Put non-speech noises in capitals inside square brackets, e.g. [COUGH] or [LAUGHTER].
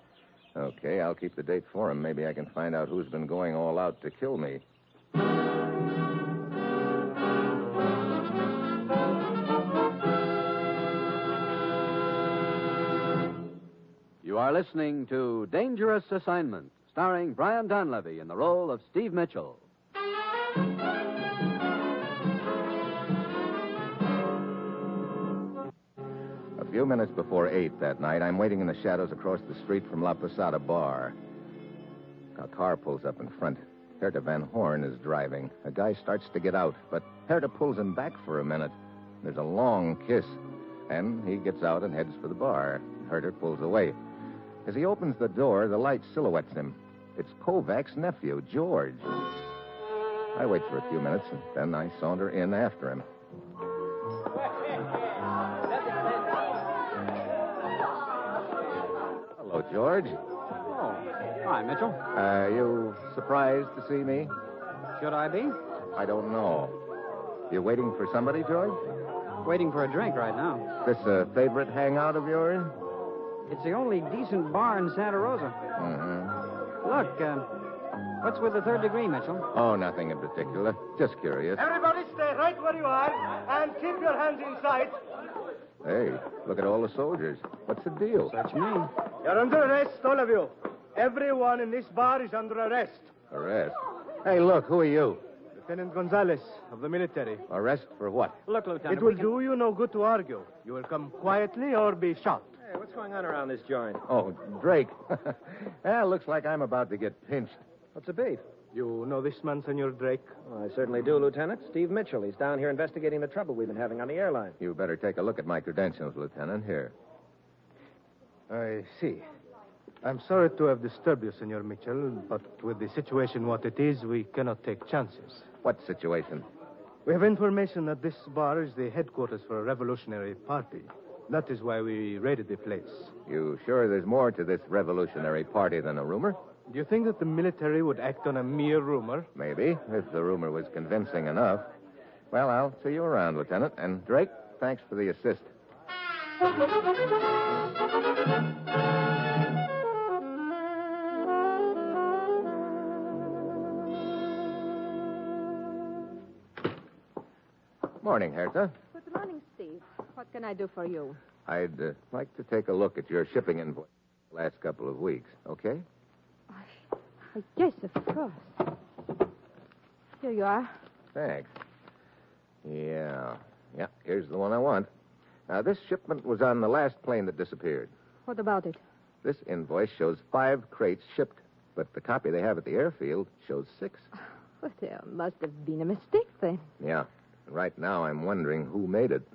Okay, I'll keep the date for him. Maybe I can find out who's been going all out to kill me. You are listening to Dangerous Assignment, starring Brian Donlevy in the role of Steve Mitchell. A few minutes before 8 that night, I'm waiting in the shadows across the street from La Posada Bar. A car pulls up in front. Herta Van Horn is driving. A guy starts to get out, but Herta pulls him back for a minute. There's a long kiss, and he gets out and heads for the bar. Herta pulls away. As he opens the door, the light silhouettes him. It's Kovac's nephew, George. I wait for a few minutes, and then I saunter in after him. Hello, George. Oh. Hi, Mitchell. Are Uh, you surprised to see me? Should I be? I don't know. You waiting for somebody, George? Waiting for a drink right now. This a favorite hangout of yours? It's the only decent bar in Santa Rosa. Mm-hmm. Look, uh, what's with the third degree, Mitchell? Oh, nothing in particular. Just curious. Everybody stay right where you are and keep your hands inside. Hey, look at all the soldiers. What's the deal? That's me. You're under arrest, all of you. Everyone in this bar is under arrest. Arrest. Hey, look, who are you? Lieutenant Gonzalez of the military. Arrest for what? Look, Lieutenant. it will do you no good to argue. You will come quietly or be shot. Hey, what's going on around this joint? Oh, Drake. [LAUGHS] yeah, looks like I'm about to get pinched. What's the beef? You know this man, Senor Drake? Well, I certainly do, Lieutenant. Steve Mitchell. He's down here investigating the trouble we've been having on the airline. You better take a look at my credentials, Lieutenant. Here. I see. I'm sorry to have disturbed you, Senor Mitchell, but with the situation what it is, we cannot take chances. What situation? We have information that this bar is the headquarters for a revolutionary party. That is why we raided the place. You sure there's more to this revolutionary party than a rumor? Do you think that the military would act on a mere rumor? Maybe, if the rumor was convincing enough. Well, I'll see you around, Lieutenant. And Drake, thanks for the assist. Morning, Hertha. Good morning, Steve. What can I do for you? I'd uh, like to take a look at your shipping invoice the last couple of weeks, okay? Yes, of course. Here you are. Thanks. Yeah. Yeah, here's the one I want. Now, this shipment was on the last plane that disappeared. What about it? This invoice shows five crates shipped, but the copy they have at the airfield shows six. Well, there must have been a mistake then. Yeah. Right now, I'm wondering who made it.